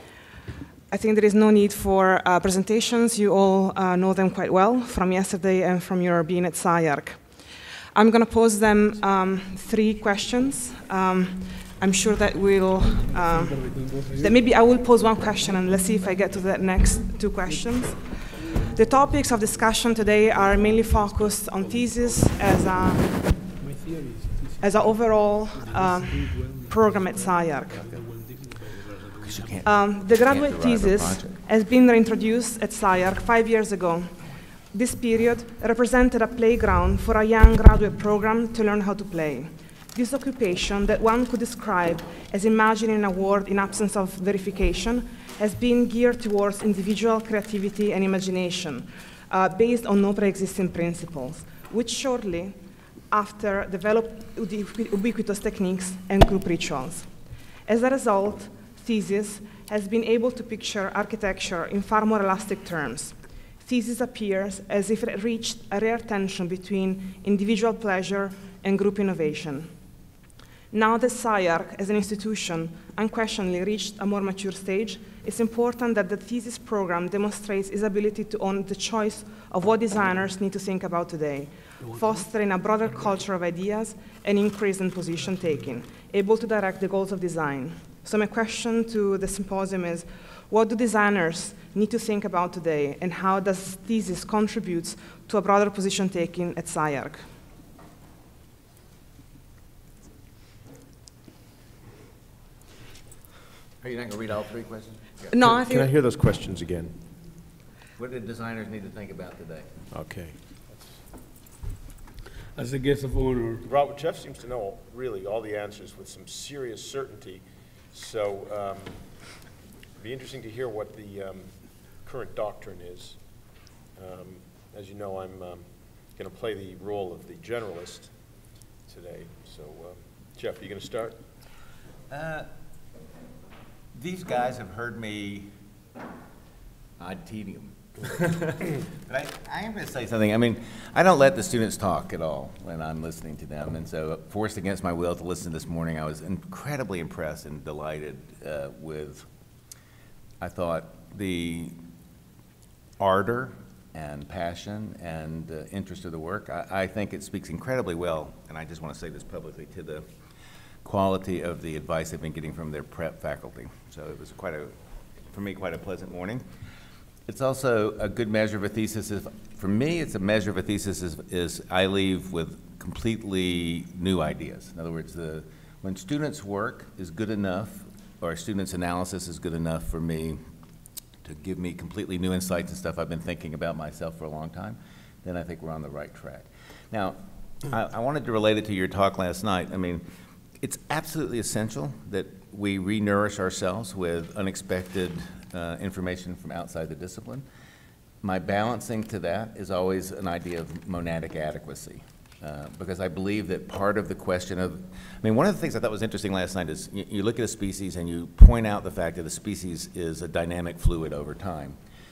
I think there is no need for uh, presentations. You all uh, know them quite well from yesterday and from your being at SCI-Arc. I'm going to pose them um, three questions. Um, I'm sure that we'll, uh, that maybe I will pose one question and let's see if I get to the next two questions. The topics of discussion today are mainly focused on thesis as a as an overall uh, program at SCI-Arc. Um, the graduate thesis has been reintroduced at SCI-Arc five years ago. This period represented a playground for a young graduate program to learn how to play. This occupation that one could describe as imagining a world in absence of verification has been geared towards individual creativity and imagination uh, based on no pre-existing principles, which shortly after developed ubiquitous techniques and group rituals. As a result, thesis has been able to picture architecture in far more elastic terms. Thesis appears as if it reached a rare tension between individual pleasure and group innovation. Now that SCI-Arc, as an institution, unquestionably reached a more mature stage, it's important that the thesis program demonstrates its ability to own the choice of what designers need to think about today, fostering a broader culture of ideas and increase in position taking, able to direct the goals of design. So my question to the symposium is, what do designers need to think about today, and how does thesis contribute to a broader position taking at SCI-Arc? Are you not going to read all three questions? No, I Can I think, hear those questions again? What do designers need to think about today? Okay. As a guest of honor, Robert, Jeff seems to know really all the answers with some serious certainty, so um, it'd be interesting to hear what the um, current doctrine is. Um, As you know, I'm going to play the role of the generalist today, so um, Jeff, are you going to start? Uh, These guys have heard me ad tedium. But I, I am going to say something. I mean, I don't let the students talk at all when I'm listening to them. And so, forced against my will to listen this morning, I was incredibly impressed and delighted uh, with, I thought, the ardor and passion and uh, interest of the work. I, I think it speaks incredibly well, and I just want to say this publicly, to the quality of the advice they've been getting from their prep faculty. So it was quite a, for me, quite a pleasant morning. It's also a good measure of a thesis. If, for me, it's a measure of a thesis is, is I leave with completely new ideas. In other words, the, when students' work is good enough, or a students' analysis is good enough for me to give me completely new insights and stuff I've been thinking about myself for a long time, then I think we're on the right track. Now, I, I wanted to relate it to your talk last night. I mean, it's absolutely essential that we re-nourish ourselves with unexpected uh, information from outside the discipline. My balancing to that is always an idea of monadic adequacy. Uh, because I believe that part of the question of, I mean, one of the things I thought was interesting last night is you, you look at a species and you point out the fact that the species is a dynamic fluid over time.